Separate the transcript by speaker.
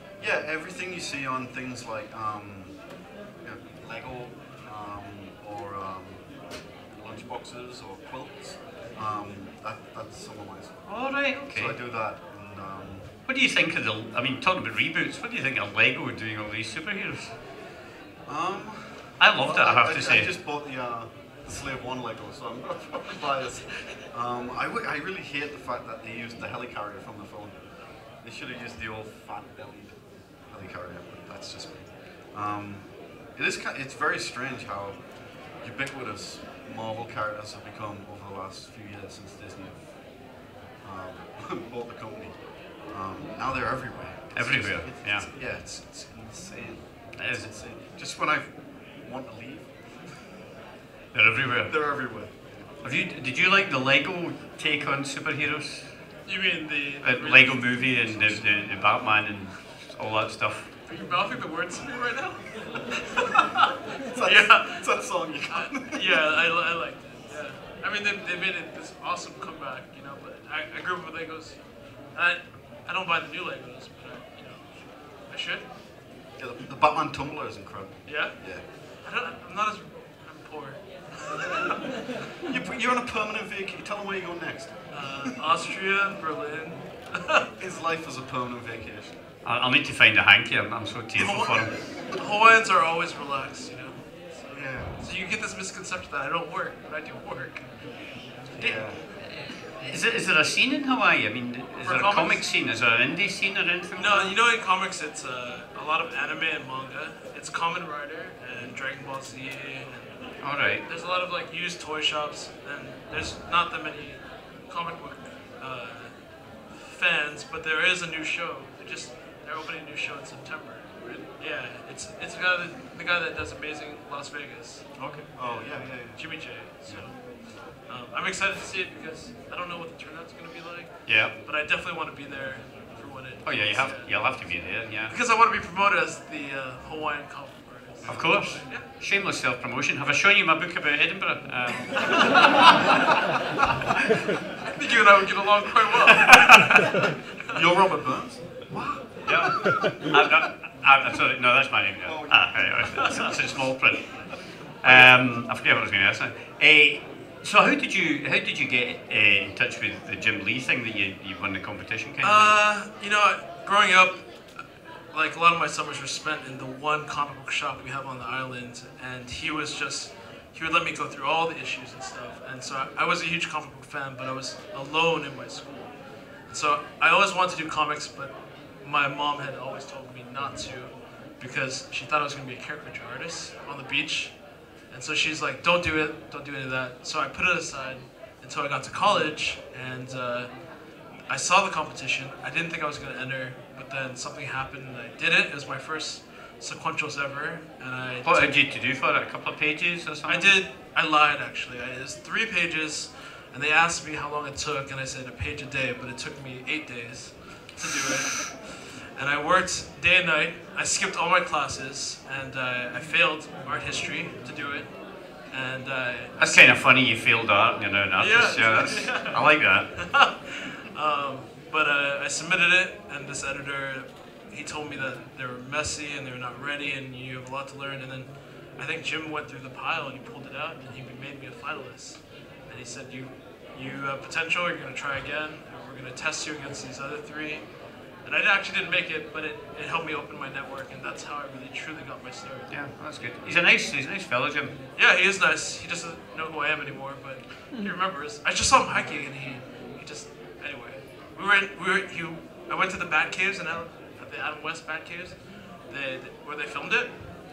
Speaker 1: Yeah, everything you see on things like um, you know, Lego um, or um, lunchboxes or quilts, um, that, that's some of my stuff.
Speaker 2: All right, okay.
Speaker 1: So I do that, and um,
Speaker 2: What do you think of the? I mean, talking about reboots, what do you think of Lego doing all these superheroes?
Speaker 1: um,
Speaker 2: I loved it, I have to say.
Speaker 1: I just bought the, uh, the Slave One Lego, so I'm not biased. Um, I, w- I really hate the fact that they used the helicarrier from the film. They should have used the old fat-bellied helicarrier, but that's just me. Um, it is kind it's very strange how ubiquitous Marvel characters have become over the last few years since Disney have um, bought the company. Um, now they're everywhere. It's
Speaker 2: Everywhere,
Speaker 1: just- it's-
Speaker 2: yeah.
Speaker 1: it's- yeah, it's, it's insane.
Speaker 2: It is.
Speaker 1: It's insane. Just when I want to leave,
Speaker 2: They're everywhere.
Speaker 1: they're everywhere.
Speaker 2: Have you? Did you like the Lego take on superheroes?
Speaker 3: You mean the,
Speaker 2: Uh,
Speaker 3: the
Speaker 2: Lego movie and the, the, the Batman and all that stuff.
Speaker 3: Are you mouthing the words to me right now?
Speaker 1: It's that,
Speaker 3: Yeah.
Speaker 1: it's that song you
Speaker 3: Uh,
Speaker 1: got.
Speaker 3: yeah, I, I liked it. Yeah. I mean, they, they made it this awesome comeback, you know. But I, I grew up with Legos. I I don't buy the new Legos, but I, you know, I should.
Speaker 1: Yeah, the, the Batman Tumbler is incredible.
Speaker 3: Yeah.
Speaker 1: Yeah.
Speaker 3: I don't. I'm not as. I'm poor.
Speaker 1: You put, you're on a permanent vacation. Tell him where you go next.
Speaker 3: Uh, Austria, Berlin.
Speaker 1: His life is a permanent vacation.
Speaker 2: I- I'll need to find a hanky. I'm, I'm so tearful for him.
Speaker 3: The Hawaiians are always relaxed, you know. So,
Speaker 1: Yeah.
Speaker 3: so you get this misconception that I don't work, but I do work.
Speaker 1: Yeah.
Speaker 2: Is, it, is there a scene in Hawaii? I mean, is
Speaker 3: For
Speaker 2: there a
Speaker 3: comics?
Speaker 2: comic scene? Is there an indie scene or anything?
Speaker 3: No,
Speaker 2: like
Speaker 3: you know in comics it's uh, a lot of anime and manga. It's Kamen Rider and Dragon Ball Z. And
Speaker 2: that? All right.
Speaker 3: there's a lot of like used toy shops, and there's not that many comic book uh, fans, but there is a new show. They just they're opening a new show in September. Yeah, it's it's the guy that the guy that does Amazing Las Vegas,
Speaker 1: Okay. Oh, yeah, yeah, yeah.
Speaker 3: Jimmy J. So um, I'm excited to see it because I don't know what the turnout's gonna be like,
Speaker 2: Yeah.
Speaker 3: but I definitely want to be there for when it.
Speaker 2: Oh yeah, you have.
Speaker 3: yeah.
Speaker 2: You'll have to be there. Yeah.
Speaker 3: Because I want to be promoted as the uh, Hawaiian artist.
Speaker 2: Of course.
Speaker 3: Yeah.
Speaker 2: Shameless self-promotion. Have I shown you my book about Edinburgh? Um,
Speaker 3: I think you and I would get along quite well.
Speaker 1: You're Robert Burns?
Speaker 2: Yeah. I'm, not, I'm sorry. No, that's my name.
Speaker 1: Oh,
Speaker 2: Ah, anyway, it's in small print. Um, I forget what I was going to ask. Eh, so how did you how did you get uh, in touch with the Jim Lee thing that you, you won the competition? Kind of?
Speaker 3: Uh, you know, growing up, like a lot of my summers were spent in the one comic book shop we have on the island, and he was just he would let me go through all the issues and stuff. And so I, I was a huge comic book fan, but I was alone in my school. So I always wanted to do comics, but my mom had always told me not to because she thought I was going to be a caricature artist on the beach. And so she's like, don't do it, don't do any of that. So I put it aside until I got to college, and uh, I saw the competition. I didn't think I was going to enter, but then something happened and I did it. It was my first sequentials ever, and I.
Speaker 2: what had you to do for it? A couple of pages or something?
Speaker 3: I did. I lied actually. I, it was three pages, and they asked me how long it took, and I said a page a day, but it took me eight days to do it. And I worked day and night. I skipped all my classes, and uh, I failed art history to do it. And uh,
Speaker 2: That's kind of funny. You failed art. You're now an artist.
Speaker 3: Yeah.
Speaker 2: Yeah. that's, I like that.
Speaker 3: um, but uh, I submitted it, and this editor, he told me that they were messy and they were not ready, and you have a lot to learn. And then I think Jim went through the pile and he pulled it out, and he made me a finalist. And he said, "You, you have potential. You're going to try again. And we're going to test you against these other three, And I actually didn't make it, but it, it helped me open my network, and that's how I really truly got my start.
Speaker 2: Yeah, that's good. He's a nice, he's a nice fellow, Jim.
Speaker 3: Yeah, he is nice. He doesn't know who I am anymore, but he remembers. I just saw him hiking, and he, he just anyway. We were in, we were he, I went to the Bat Caves Adam, at the Adam West Bat Caves, the, where they filmed it,